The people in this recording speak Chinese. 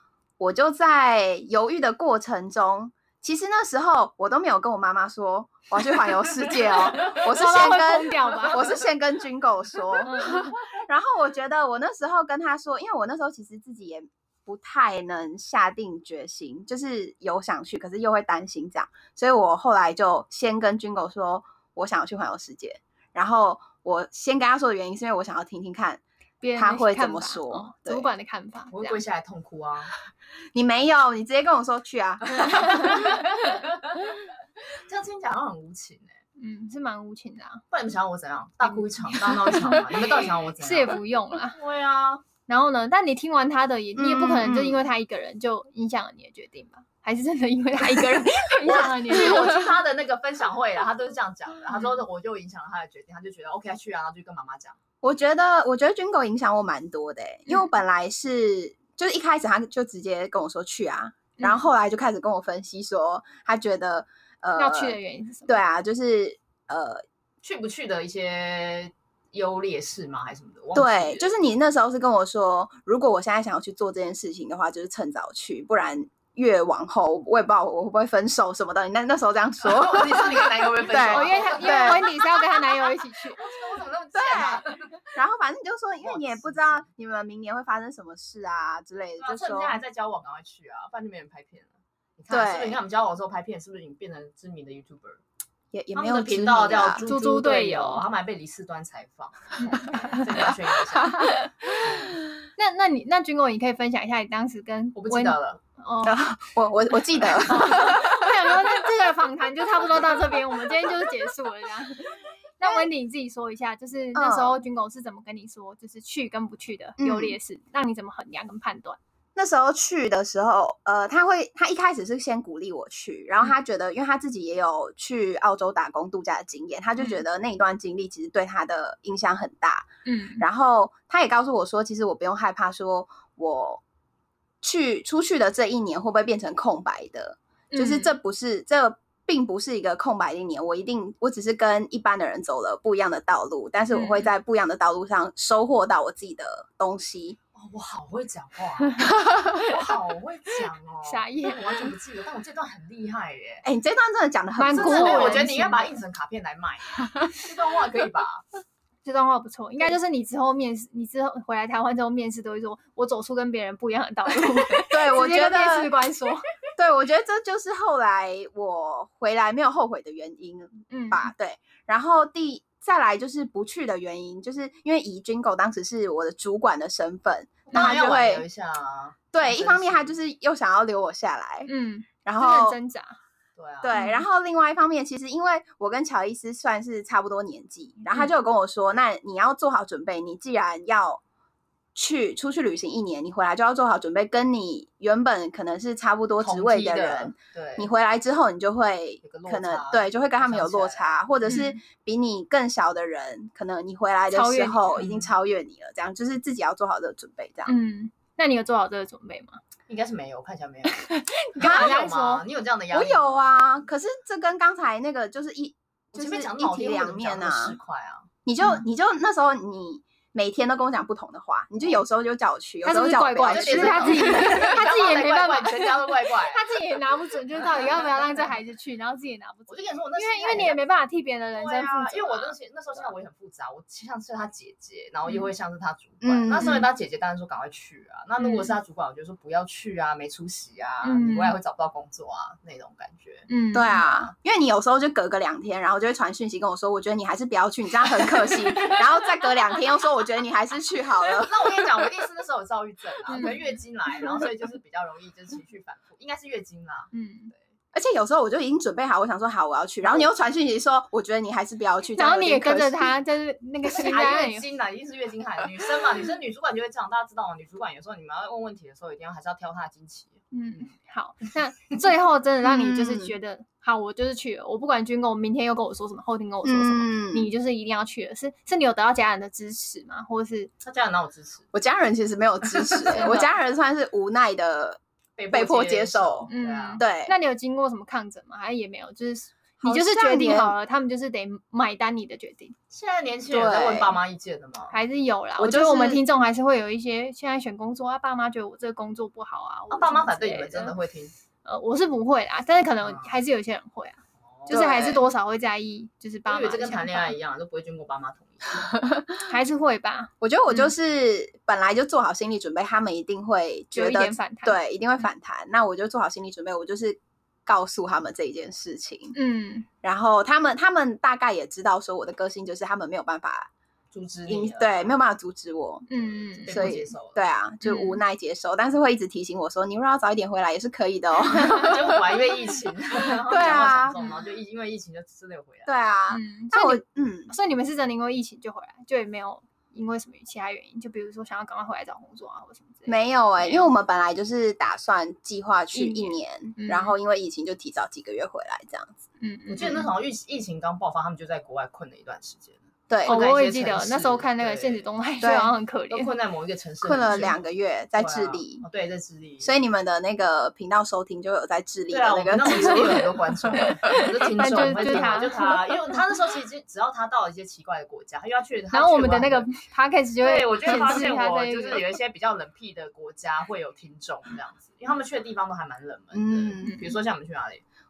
我就在犹豫的过程中。其实那时候我都没有跟我妈妈说我要去环游世界哦，我是妈妈会先疯跟掉吧我是先跟军狗说，嗯然后我觉得我那时候跟他说，因为我那时候其实自己也不太能下定决心，就是有想去，可是又会担心这样，所以我后来就先跟军狗说，我想要去环游世界。然后我先跟他说的原因，是因为我想要听听看别人他的会看怎么法说哦对主管的看法，我会这跪样下来痛哭啊！你没有，你直接跟我说去啊。这样听起来好像很无情哎、嗯是蛮无情的啊，不然你们想要我怎样？大哭一场，大闹一场嘛？你们到底想要我啊怎样？是也不用啦。对啊，然后呢？但你听完他的也，你也不可能就嗯嗯因为他一个人就影响了你的决定吧？还是真的因为他一个人 影响 了你的决因为我定？ 听他的那个分享会啦，他都是这样讲的。他说嗯我就影响了他的决定，他就觉得 OK 他去啊，然后就跟妈妈讲。我觉得，我觉得军狗影响我蛮多的欸、因嗯为我本来是就是一开始他就直接跟我说去啊，然后嗯后来就开始跟我分析说，他觉得呃要去的原因是什么？对啊，就是呃去不去的一些优劣势吗？还是什么的？忘记对，了就是你那时候是跟我说，如果我现在想要去做这件事情的话，就是趁早去，不然越往后，我也不知道我会不会分手什么的。你那那时候这 样说， 你说你跟男友会分手？啊哦，因为他因为温迪是要跟她男友一起去，我怎么那么贱啊？然后反正你就说，因为哇你也不是知道你们明年会发生什么事啊之类对的，啊就趁人说家还在交往，赶快去啊，不然就没人拍片了。你看啊是不是？对你看我们交往之后拍片，是不是已经变成知名的 YouTuber？也也他没们有的知频道名叫啊“猪猪猪猪队队友友”，他们还被李四端采访， 这个要炫耀一下。那那你那军狗，你可以分享一下你当时跟我不记得了，温哦，我我我记得，我想说，那这个访谈就差不多到这边，我们今天就是结束了这样。那嗯温迪你自己说一下，就是那时候军狗是怎么跟你说，就是去跟不去的优劣势，让你怎么衡量跟判断？那时候去的时候，呃，他会他一开始是先鼓励我去，然后嗯他觉得，因为他自己也有去澳洲打工度假的经验，他就觉嗯得那一段经历其实对他的影响很大。嗯然后他也告诉我说，其实我不用害怕，说我去出去的这一年会不会变成空白的，就是这嗯不是这。并不是一个空白的一年，我一定，我只是跟一般的人走了不一样的道路，但是我会嗯在不一样的道路上收获到我自己的东西。哦，我好会讲话，啊我好会讲哦，傻眼我完全不记得，但我这段很厉害耶。哎、你这段真的讲的很蛮欸棒鼓真的舞哎我人觉得你应该把它心印成卡片来卖，这段话可以吧？这段话不错，应该就是你之后面试，你之后回来台湾之后面试都会说，我走出跟别人不一样的道路。 对，我直接觉跟得面试官说，对，我觉得这就是后来我回来没有后悔的原因嗯，吧。对，然后第再来就是不去的原因，就是因为以军狗当时是我的主管的身份，那当他然要就挽留一会下啊。对一真方面他是就是又想要留我下来，嗯，然真的很后挣扎，对啊，对，然嗯后另外一方面，其实因为我跟乔伊斯算是差不多年纪，然嗯后他就有跟我说，那你要做好准备，你既然要去出去旅行一年，你回来就要做好准备，跟你原本可能是差不多同职位梯的的人，，对，你回来之后，你就会有个落可能差对，就会跟他们有想起落来差，或者是嗯比你更小的人，可能你回来的超越时你候已经嗯超越你了，这样就是自己要做好这个准备，这样。嗯，那你有做好这个准备吗？应该是没有，我看起来没有。你干嘛有这样说吗？你有这样的压我力？有。啊，可是这跟刚才那个就是一我就前是面讲一脑体筋，我怎两么讲面那么啊市。侩啊？你就你就那时候你每天都跟我讲不同的话，你就有时候就叫我去，有他时是不候是叫我怪不要怪就的？是其去实。他 自己，他自己也没办法怪怪，全家都怪 怪。他自己也拿不准，就是到底要不要让这孩子去，然后自己也拿不我准，就跟你说，我那因为心因态为你很也没办法替别人的人对生负责啊啊，因为我那时那时候现在我也很复杂，我像是他姐姐，然后又会像是他主嗯管。那身为嗯他姐姐，当然说赶快去啊。那如果是他主管，我就说不要去啊，没出息啊，嗯你未来会找不到工作啊那种感觉。 嗯，对啊，因为你有时候就隔个两天，然后就会传讯息跟我说，我觉得你还是不要去，你这样很 可惜。然后再隔两天又说，我觉得你还是去好了。那我跟你讲，我一定是那时候有躁郁症啊，嗯可能月经来，然后所以就是比较容易就是情绪反复，应该是月经 啦。嗯，而且有时候我就已经准备好，我想说好我要去，然后你又传讯息说，我觉得你还是不要去，这然样后有你也点可跟着惜。他，就是那个不是心啊，在月里，经啦，一定是月经来。女生嘛，女生女主管就会这样，大家知道哦吗？女主管有时候你们要问问题的时候，一定要还是要挑她的经期。嗯，好，那最后真的让你就是嗯觉得，好，我就是去了，我不管军工，明天又跟我说什么，后天跟我说什么，嗯，你就是一定要去了，是是你有得到家人的支持吗？或者是她家人哪有支持？我家人其实没有支持、欸，的我家人算是无奈的，被被迫迫接受。受对啊嗯，对，那你有经过什么抗争吗？还是也没有，就是。你好就是决像定也好了，他们就是得买单你的决定，现在年轻人有在问爸妈意见的吗？还是有啦。我我觉得我们就是听众还是会有一些现在选工作啊，爸妈觉得我这个工作不好啊，我啊，爸什么妈反之对你类们真的会听，呃，我是不会啦，但是可能嗯还是有些人会啊，就是还是对多少会在意，就是爸我妈以为这的跟想谈恋爱法一样，都不会经过爸妈同意。还是会吧，我觉得我就嗯是本来就做好心理准备，他们一定会有觉一得点反弹。，嗯对，一定会反弹。那我就做好心理准备，我就是告诉他们这一件事情，嗯，然后他们他们大概也知道说我的个性就是他们没有办法阻止影你了对没有办法阻止我，嗯被所迫以接受了。对啊，就无嗯奈接受，但是会一直提醒我说，你如果要早一点回来也是可以的哦。 结果还因为疫情，然后对讲话啊想中，然后就疫因为疫情就真的有回来。对啊，嗯，那所我以嗯你，所以你们是真的因为疫情就回来，就也没有因为什么其他原因，就比如说想要赶快回来找工作啊，或什么之类的。没有哎、因为我们本来就是打算计划去一一年年，嗯然后因为疫情就提早几个月回来这样子。嗯，嗯我记得那时候疫疫情刚爆发，他们就在国外困了一段时间。对，哦，困在我一也些记城得那时候市看那个现对实动态，就对好像很可都怜。困在某一个城市很久，困了两个月在智对啊利，哦对，在智利，所以你们的那个频道收听就有在智利对的啊，我们那个那我们记这里有录。很多观众，啊我的听反正众就会是听他就他，因为他那时候其实只要他到了一些奇怪的国家，他因为他去，他然后去我们的玩那个过 podcast 就对，会我就会发显示现他我在就是有一些比较冷僻的国家会有听众这样子，因为他们去的地方都还蛮冷门的。嗯，比如说像我们去哪里？